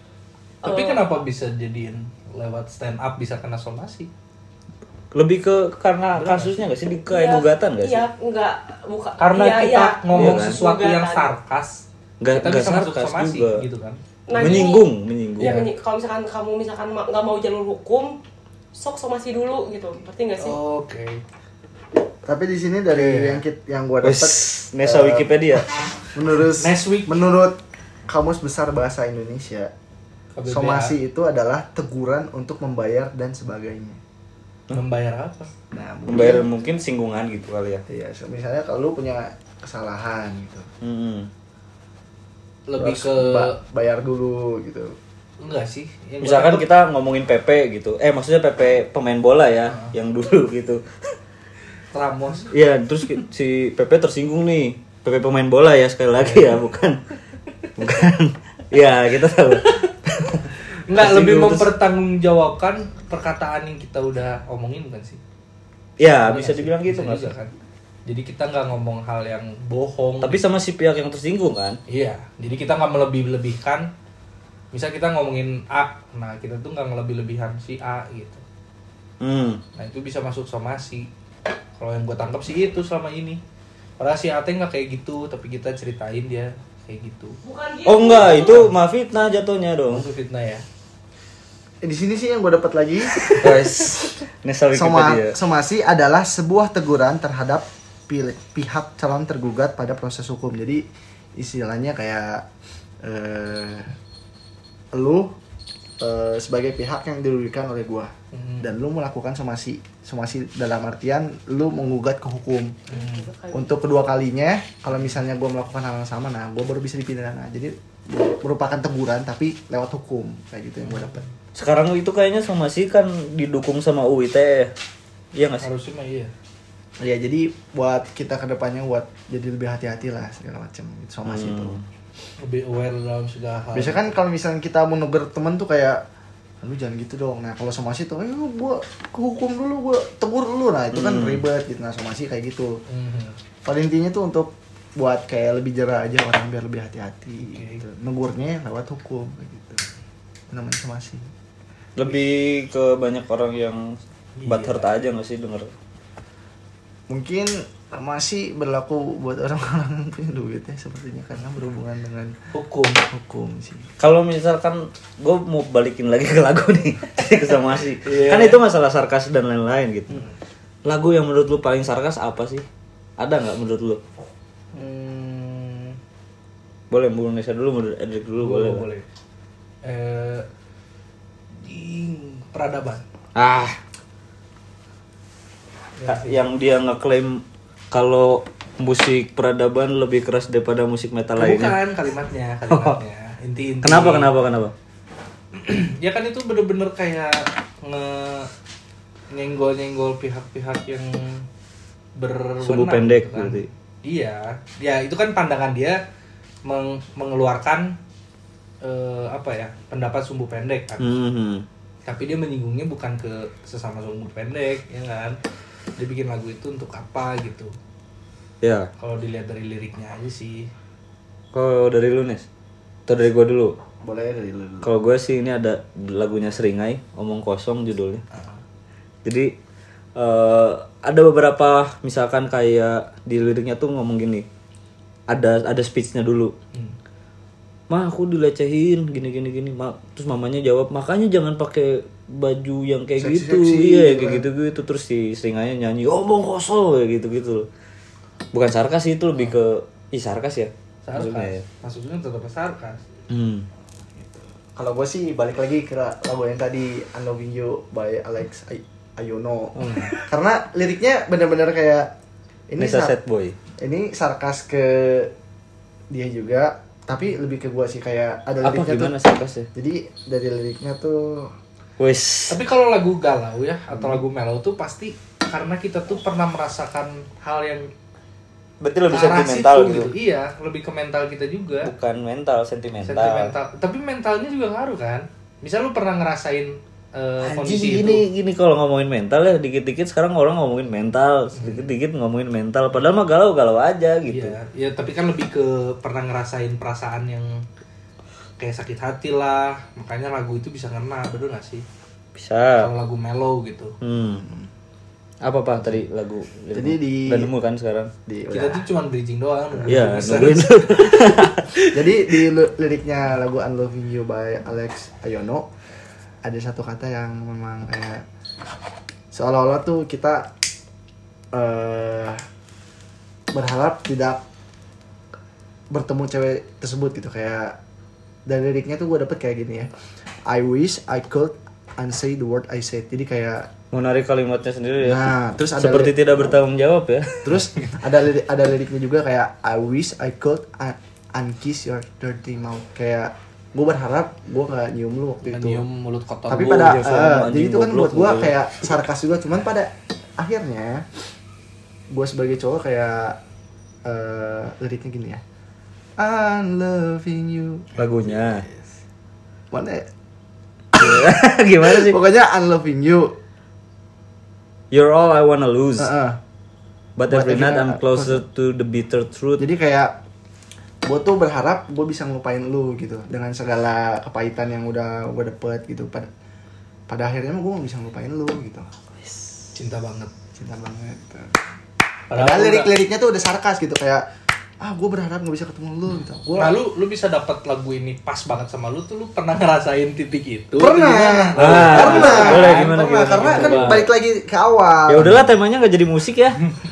tapi Eh, kenapa bisa jadiin lewat stand up bisa kena somasi Lebih ke karena kasusnya nggak sih? Di, kayak iya, gugatan nggak sih? iya enggak bukan karena iya, kita iya. ngomong Iya kan? sesuatu yang Gugatan. sarkas Nggak kita nggak bisa masuk sarkas somasi juga. gitu kan Nah, menyinggung, jadi- menyinggung. Iya, menyi- kalau misalkan kamu misalkan ma- nggak mau jalur hukum sok somasi dulu gitu ngerti nggak Oh. sih oke tapi di sini dari Iya. yang kit yang gua Wes, dapet eh, eh, Nesa iya. Wikipedia. menurut Next week. menurut kamus besar bahasa Indonesia KBBA. somasi itu adalah teguran untuk membayar dan sebagainya membayar apa nah Membayar mungkin singgungan gitu kali ya. ya misalnya kalau lu punya kesalahan gitu Hmm. lebih Terus ke ba- bayar dulu gitu enggak sih Yang gua Misalkan tangkep- kita ngomongin PP gitu. Eh maksudnya PP pemain bola ya, Ah. yang dulu gitu. Ramos Iya, terus ki- si PP tersinggung nih. PP pemain bola ya sekali lagi ya, Iya. bukan. Bukan. Ya, kita tahu. enggak Tersinggung, lebih terus- mempertanggungjawabkan perkataan yang kita udah omongin bukan sih Ya, Iya bisa nggak dibilang sih? gitu Bisa Mas. juga kan jadi kita nggak ngomong hal yang bohong Tapi sama si pihak yang tersinggung kan? Iya, jadi kita nggak melebih-lebihkan. Misal kita ngomongin A, nah kita tuh nggak melebih-lebihan si A gitu. Hmm. Nah itu bisa masuk somasi. Kalau yang gue tangkap sih itu selama ini. Padahal si A teh nggak kayak gitu, tapi kita ceritain dia kayak gitu. bukan gitu Oh enggak, itu mah fitnah jatuhnya dong. Itu fitnah ya. Eh, di sini sih yang gua dapat lagi Guys, Nesa Soma, Wikipedia. somasi adalah sebuah teguran terhadap pil- pihak calon tergugat pada proses hukum. Jadi istilahnya kayak eh, lu eh, sebagai pihak yang dirugikan oleh gua Mhm. dan lu melakukan somasi. Somasi dalam artian lu menggugat ke hukum. Untuk kedua kalinya kalau misalnya gua melakukan hal yang sama nah gua baru bisa dipidana. Jadi merupakan teguran tapi lewat hukum kayak gitu yang gua dapat. Sekarang itu kayaknya somasi kan didukung sama UIT ya. Iya nggak sih? Harusnya mah iya. Ya jadi buat kita kedepannya buat jadi lebih hati-hati lah segala macam gitu sama sih itu. Lebih aware dalam segala hal. Biasanya kan kalau misalnya kita mau negur temen tuh kayak lu jangan gitu dong. Nah, kalau somasi tuh ayo gua ke hukum dulu, gua tegur dulu. Nah, itu kan ribet gitu nah somasi kayak gitu. Mhm. Pada intinya tuh untuk buat kayak lebih jera aja orang biar lebih hati-hati gitu. Negurnya lewat hukum kayak gitu. Itu Namanya somasi. Lebih ke banyak orang yang butthurt aja nggak sih denger? Mungkin somasi berlaku buat orang-orang yang punya duit ya sepertinya karena berhubungan dengan Hukum. hukum sih. Kalau misalkan gue mau balikin lagi ke lagu nih ke somasi, kan itu masalah sarkas dan lain-lain gitu. Lagu yang menurut lu paling sarkas apa sih? Ada nggak menurut lu? Hmm, Boleh Bu Nesa dulu, menurut Edric dulu boleh. boleh. lah. boleh. Eh, ding, peradaban. Ah, Ka- Ya, yang dia ngeklaim kalau musik peradaban lebih keras daripada musik metal lainnya. Bukan kalimatnya, kalimatnya. Inti-inti. Kenapa? Kenapa? Kenapa? ya kan itu bener-bener kayak nge nyenggol-nyenggol pihak-pihak yang berwenang. Sumbu pendek gitu berarti. Iya, ya itu kan pandangan dia meng- mengeluarkan eh, apa ya pendapat sumbu pendek kan. Mhm. Tapi dia menyinggungnya bukan ke sesama sumbu pendek, ya kan? Dia bikin lagu itu untuk apa gitu? Ya. Kalau dilihat dari liriknya aja sih. Kalau dari lu Nes? Atau dari gue dulu. Boleh dari lu dulu. Kalau gue sih ini ada lagunya Seringai, Omong Kosong judulnya. Jadi eh, ada beberapa misalkan kayak di liriknya tuh ngomong gini. Ada ada speechnya dulu. Hmm. Ma aku dilecehin gini gini gini. Ma terus mamanya jawab makanya jangan pakai baju yang kayak gitu. iya kan. kayak gitu gitu terus si Seringainya nyanyi omong kosong kayak gitu gitu. Bukan sarkas sih, itu lebih ke ih sarkas ya. Maksudnya ya. Sarkas. Maksudnya tetap sarkas. Hmm. Kalau gue sih balik lagi ke lagu yang tadi Unloving You by Alex Ay- Ayono. Hmm. Karena liriknya bener-bener kayak ini Nessa sar- Sad Boy. ini sarkas ke dia juga, tapi lebih ke gue sih kayak ada Apa liriknya gimana tuh. sarkas ya? Jadi dari liriknya tuh Wes. Tapi kalau lagu galau ya Hmm. atau lagu mellow tuh pasti karena kita tuh pernah merasakan hal yang Berarti lebih ke arah sentimental situ gitu. Iya, lebih ke mental kita juga. Bukan mental, sentimental. Sentimental. Tapi mentalnya juga ngaruh kan? Misal lu pernah ngerasain eh, Anjing kondisi gini itu. gini kalau ngomongin mental ya dikit-dikit sekarang orang ngomongin mental, sedikit-dikit ngomongin mental padahal mah galau-galau aja gitu. Iya, ya tapi kan lebih ke pernah ngerasain perasaan yang kayak sakit hati lah. Makanya lagu itu bisa ngena, bener gak sih? Bisa. Kalau lagu mellow gitu. Hmm. Apa pak tadi lagu? Jadi di- Udah nemu kan sekarang? di Kita tuh cuma bridging doang. Iya, Bisa. nungguin. Jadi di lu- liriknya lagu Unloving You by Alex Ayono ada satu kata yang memang kayak seolah-olah tuh kita eh berharap tidak bertemu cewek tersebut gitu kayak dan liriknya tuh gue dapet kayak gini ya I wish I could unsay the word I said jadi kayak Mau narik kalimatnya sendiri ya. nah terus ada Seperti tidak bertanggung jawab ya. Terus ada lirik, ada liriknya juga kayak I wish I could un- unkiss your dirty mouth. Kayak gue berharap gue nggak nyium lu waktu itu. Nyium mulut kotor Tapi gua. pada Jeff, eh, anjing jadi itu goblok kan gitu. buat gue lu. kayak sarkas juga. Cuman pada akhirnya gue sebagai cowok kayak eh, liriknya gini ya. I'm loving you. Lagunya. Mana? ya? Gimana sih? Pokoknya I'm loving you. You're all I wanna lose. Heeh. Uh-uh. But But every every night night I'm I- closer to the bitter truth. Jadi kayak gue tuh berharap gue bisa ngelupain lu gitu dengan segala kepahitan yang udah gue dapet gitu pada pada akhirnya gue gak bisa ngelupain lu gitu cinta banget. cinta banget gitu. Padahal Padahal udah- lirik-liriknya tuh udah sarkas gitu kayak ah gue berharap gak bisa ketemu lu gitu gue Nah, lu lu bisa dapat lagu ini pas banget sama lu tuh lu pernah ngerasain titik itu? Ah, pernah pernah boleh, gimana, pernah gimana, karena gimana, kan coba. balik lagi ke awal Ya udahlah temanya nggak jadi musik ya.